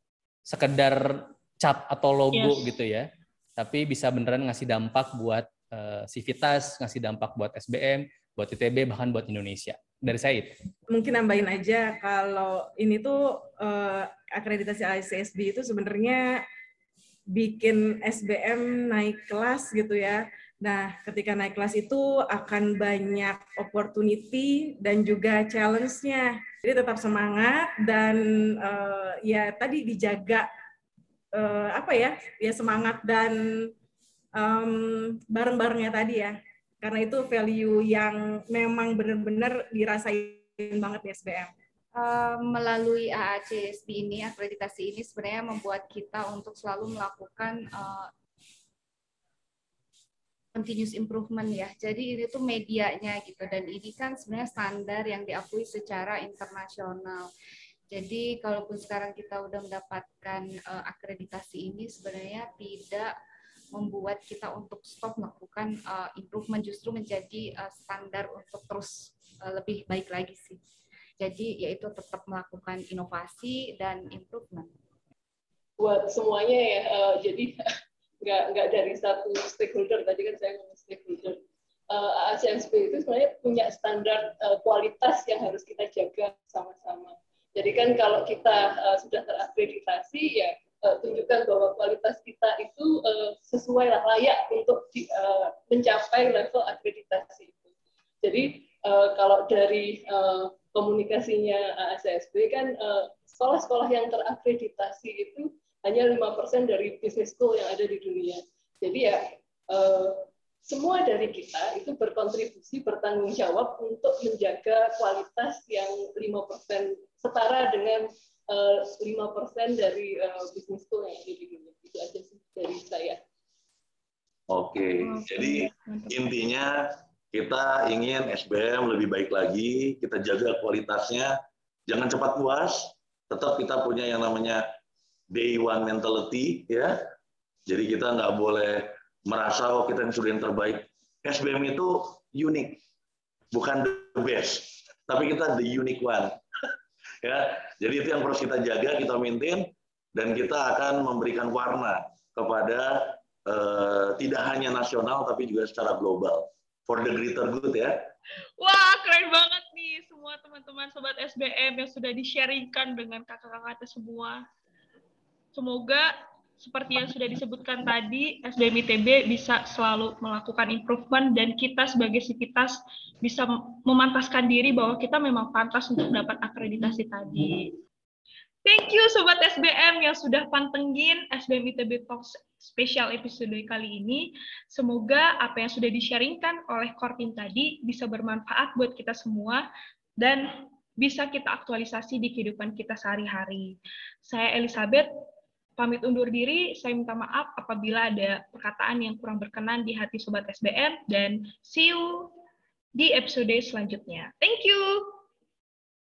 sekedar cap atau logo yes. gitu ya. Tapi bisa beneran ngasih dampak buat uh, Civitas, ngasih dampak buat SBM, buat ITB, bahkan buat Indonesia. Dari itu. Mungkin nambahin aja kalau ini tuh uh, akreditasi ICSB itu sebenarnya bikin SBM naik kelas gitu ya Nah, ketika naik kelas itu akan banyak opportunity dan juga challenge-nya. Jadi tetap semangat dan uh, ya tadi dijaga uh, apa ya? Ya semangat dan um, bareng-barengnya tadi ya. Karena itu value yang memang benar-benar dirasain banget di SBM. Uh, melalui AACSB ini, akreditasi ini sebenarnya membuat kita untuk selalu melakukan uh, continuous improvement ya. Jadi ini tuh medianya gitu dan ini kan sebenarnya standar yang diakui secara internasional. Jadi kalaupun sekarang kita udah mendapatkan uh, akreditasi ini sebenarnya tidak membuat kita untuk stop melakukan uh, improvement justru menjadi uh, standar untuk terus uh, lebih baik lagi sih. Jadi yaitu tetap melakukan inovasi dan improvement. Buat semuanya ya, uh, jadi nggak nggak dari satu stakeholder tadi kan saya ngomong stakeholder uh, eh, ACSP itu sebenarnya punya standar uh, kualitas yang harus kita jaga sama-sama. Jadi kan kalau kita uh, sudah terakreditasi ya uh, tunjukkan bahwa kualitas kita itu uh, sesuai lah layak untuk di, uh, mencapai level akreditasi itu. Jadi uh, kalau dari uh, komunikasinya ACSB kan sekolah-sekolah uh, yang terakreditasi itu hanya lima persen dari business school yang ada di dunia. Jadi ya uh, semua dari kita itu berkontribusi bertanggung jawab untuk menjaga kualitas yang lima persen setara dengan eh, lima persen dari uh, business school yang ada di dunia. Itu aja sih dari saya. Oke, okay. jadi intinya kita ingin SBM lebih baik lagi, kita jaga kualitasnya, jangan cepat puas, tetap kita punya yang namanya day one mentality ya. Jadi kita nggak boleh merasa oh kita yang sudah yang terbaik. SBM itu unik, bukan the best, tapi kita the unique one. Ya, jadi itu yang harus kita jaga, kita maintain, dan kita akan memberikan warna kepada uh, tidak hanya nasional tapi juga secara global for the greater good ya. Wah keren banget nih semua teman-teman sobat SBM yang sudah di-sharingkan dengan kakak-kakak semua. Semoga seperti yang sudah disebutkan tadi, SBM ITB bisa selalu melakukan improvement dan kita sebagai sivitas bisa memantaskan diri bahwa kita memang pantas untuk dapat akreditasi tadi. Thank you Sobat SBM yang sudah pantengin SBM ITB Talks spesial episode kali ini. Semoga apa yang sudah di-sharingkan oleh Korpin tadi bisa bermanfaat buat kita semua dan bisa kita aktualisasi di kehidupan kita sehari-hari. Saya Elizabeth, pamit undur diri. Saya minta maaf apabila ada perkataan yang kurang berkenan di hati Sobat SBM dan see you di episode selanjutnya. Thank you.